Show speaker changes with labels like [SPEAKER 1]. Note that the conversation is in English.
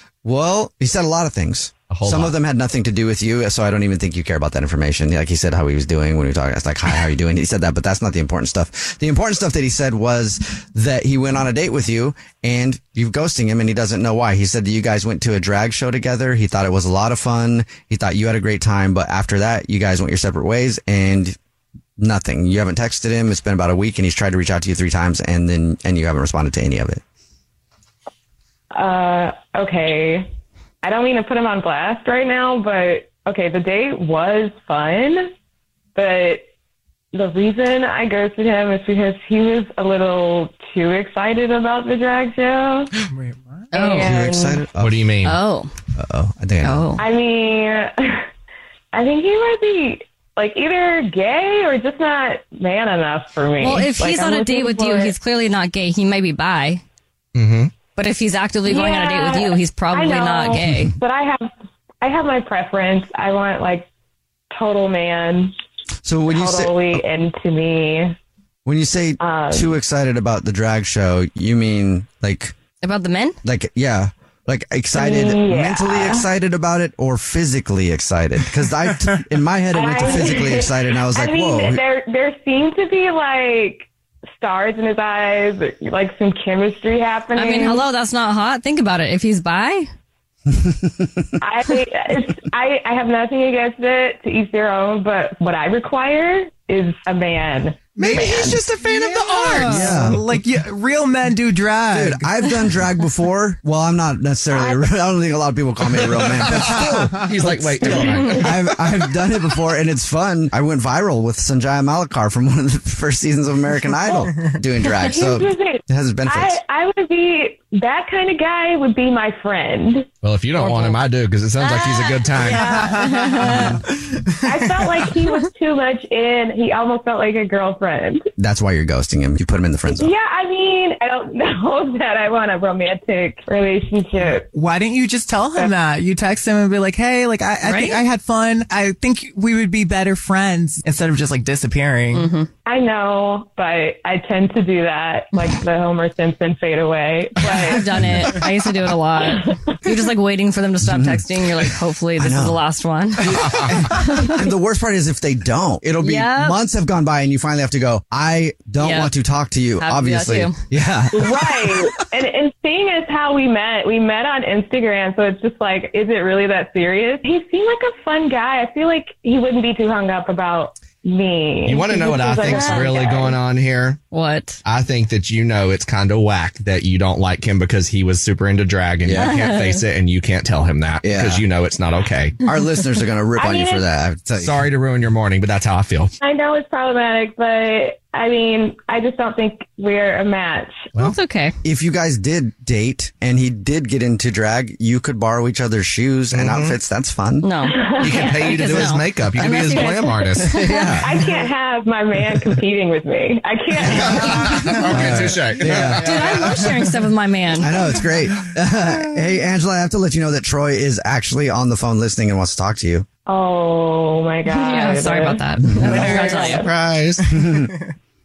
[SPEAKER 1] Well, he said a lot of things.
[SPEAKER 2] whole
[SPEAKER 1] Some
[SPEAKER 2] lot.
[SPEAKER 1] of them had nothing to do with you, so I don't even think you care about that information. Like he said how he was doing when we were talking. It's like, hi, how are you doing? He said that, but that's not the important stuff. The important stuff that he said was that he went on a date with you and you've ghosting him and he doesn't know why. He said that you guys went to a drag show together. He thought it was a lot of fun. He thought you had a great time, but after that, you guys went your separate ways and nothing. You haven't texted him. It's been about a week and he's tried to reach out to you three times and then, and you haven't responded to any of it.
[SPEAKER 3] Okay. I don't mean to put him on blast right now, but okay, the date was fun, but the reason I ghosted him is because he was a little too excited about the drag show.
[SPEAKER 4] Oh.
[SPEAKER 1] You're excited? Oh,
[SPEAKER 2] What do you mean?
[SPEAKER 4] Oh.
[SPEAKER 1] oh, I think I know.
[SPEAKER 4] Oh.
[SPEAKER 3] I mean, I think he might be like either gay or just not man enough for me.
[SPEAKER 4] Well, if
[SPEAKER 3] Like,
[SPEAKER 4] he's
[SPEAKER 3] I'm
[SPEAKER 4] on a date
[SPEAKER 3] looking
[SPEAKER 4] with you,
[SPEAKER 3] for-
[SPEAKER 4] he's clearly not gay. He might be bi. Mm-hmm. But if he's actively going on a date with
[SPEAKER 3] Yeah,
[SPEAKER 4] you, he's probably
[SPEAKER 3] I know,
[SPEAKER 4] not gay.
[SPEAKER 3] But I have, I have my preference. I want like total man,
[SPEAKER 1] So when you say,
[SPEAKER 3] totally into me.
[SPEAKER 1] When you say
[SPEAKER 3] Um,
[SPEAKER 1] too excited about the drag show, you mean like
[SPEAKER 4] About the men?
[SPEAKER 1] like yeah, like excited,
[SPEAKER 3] Yeah.
[SPEAKER 1] mentally excited about it, or physically excited? Because I, in my head, it went to
[SPEAKER 3] I-
[SPEAKER 1] physically excited, and I was like,
[SPEAKER 3] I mean,
[SPEAKER 1] whoa,
[SPEAKER 3] there there seemed to be like stars in his eyes, like some chemistry happening.
[SPEAKER 4] I mean, hello, that's not hot. Think about it. If he's bi,
[SPEAKER 3] I, it's, I I have nothing against it to each their own, but what I require is a man.
[SPEAKER 5] Maybe he's just a fan of the arts.
[SPEAKER 1] Yeah.
[SPEAKER 5] Like, yeah, real men do drag.
[SPEAKER 1] dude, I've done drag before. Well, I'm not necessarily. a real- I don't think a lot of people call me a real man, but still,
[SPEAKER 2] He's like, wait, never mind.
[SPEAKER 1] I've I've done it before, and it's fun. I went viral with Sanjay Malakar from one of the first seasons of American Idol doing drag, so
[SPEAKER 3] Here's the thing.
[SPEAKER 1] it has its benefits.
[SPEAKER 3] I, I would be that kind of guy would be my friend.
[SPEAKER 2] Well, if you don't want him, I do because it sounds like he's a good time.
[SPEAKER 3] I felt like he was too much in. He almost felt like a girlfriend.
[SPEAKER 1] That's why you're ghosting him. You put him in the friend zone.
[SPEAKER 3] Yeah, I mean, I don't know that I want a romantic relationship.
[SPEAKER 5] Why didn't you just tell him that? You text him and be like, hey, like, I, I think I had fun. I think we would be better friends instead of just like disappearing.
[SPEAKER 3] I know, but I tend to do that, like the Homer Simpson fade away. But
[SPEAKER 4] I've done it. I used to do it a lot. You're just like waiting for them to
[SPEAKER 2] Mm-hmm.
[SPEAKER 4] stop texting. You're like, hopefully this is the last one.
[SPEAKER 1] and the worst part is if they don't, it'll be
[SPEAKER 4] Yep.
[SPEAKER 1] months have gone by and you finally have to go, I don't
[SPEAKER 4] Yeah.
[SPEAKER 1] want to talk to you,
[SPEAKER 4] Have to do that
[SPEAKER 1] obviously.
[SPEAKER 4] too.
[SPEAKER 1] Yeah.
[SPEAKER 3] right. And and seeing as how we met, we met on Instagram, so it's just like, is it really that serious? He seemed like a fun guy. I feel like he wouldn't be too hung up about me.
[SPEAKER 2] You want to
[SPEAKER 3] He
[SPEAKER 2] know what I
[SPEAKER 3] just seems like a
[SPEAKER 2] think's
[SPEAKER 3] fun
[SPEAKER 2] really
[SPEAKER 3] guy.
[SPEAKER 2] going on here?
[SPEAKER 4] What?
[SPEAKER 2] I think that you know it's kind of whack that you don't like him because he was super into drag and
[SPEAKER 1] Yeah.
[SPEAKER 2] you can't face it and you can't tell him that
[SPEAKER 1] Yeah.
[SPEAKER 2] because you know it's not okay.
[SPEAKER 1] Our listeners are going to rip
[SPEAKER 3] I
[SPEAKER 1] on you
[SPEAKER 3] mean,
[SPEAKER 1] for that. I have to tell you.
[SPEAKER 2] Sorry to ruin your morning, but that's how I feel.
[SPEAKER 3] I know it's problematic, but I mean, I just don't think we're a match.
[SPEAKER 2] Well,
[SPEAKER 4] It's okay.
[SPEAKER 1] If you guys did date and he did get into drag, you could borrow each other's shoes and outfits. That's fun.
[SPEAKER 4] No.
[SPEAKER 2] he can pay you to do
[SPEAKER 4] No.
[SPEAKER 2] his Mm-hmm. makeup. You can be
[SPEAKER 4] Unless
[SPEAKER 2] his
[SPEAKER 4] you guys-
[SPEAKER 2] glam artist.
[SPEAKER 1] Yeah.
[SPEAKER 3] I can't have my man competing with me. I can't. Have
[SPEAKER 2] okay, touche.
[SPEAKER 1] Yeah.
[SPEAKER 4] Dude, I love sharing stuff with my
[SPEAKER 1] I
[SPEAKER 4] man.
[SPEAKER 1] know it's great. hey, Angela, I have to let you know that Troy is actually on the phone listening and wants to talk to you.
[SPEAKER 3] oh my god.
[SPEAKER 4] Yeah, sorry about that. That's what I was gonna tell you.
[SPEAKER 2] Surprise.
[SPEAKER 6] Uh,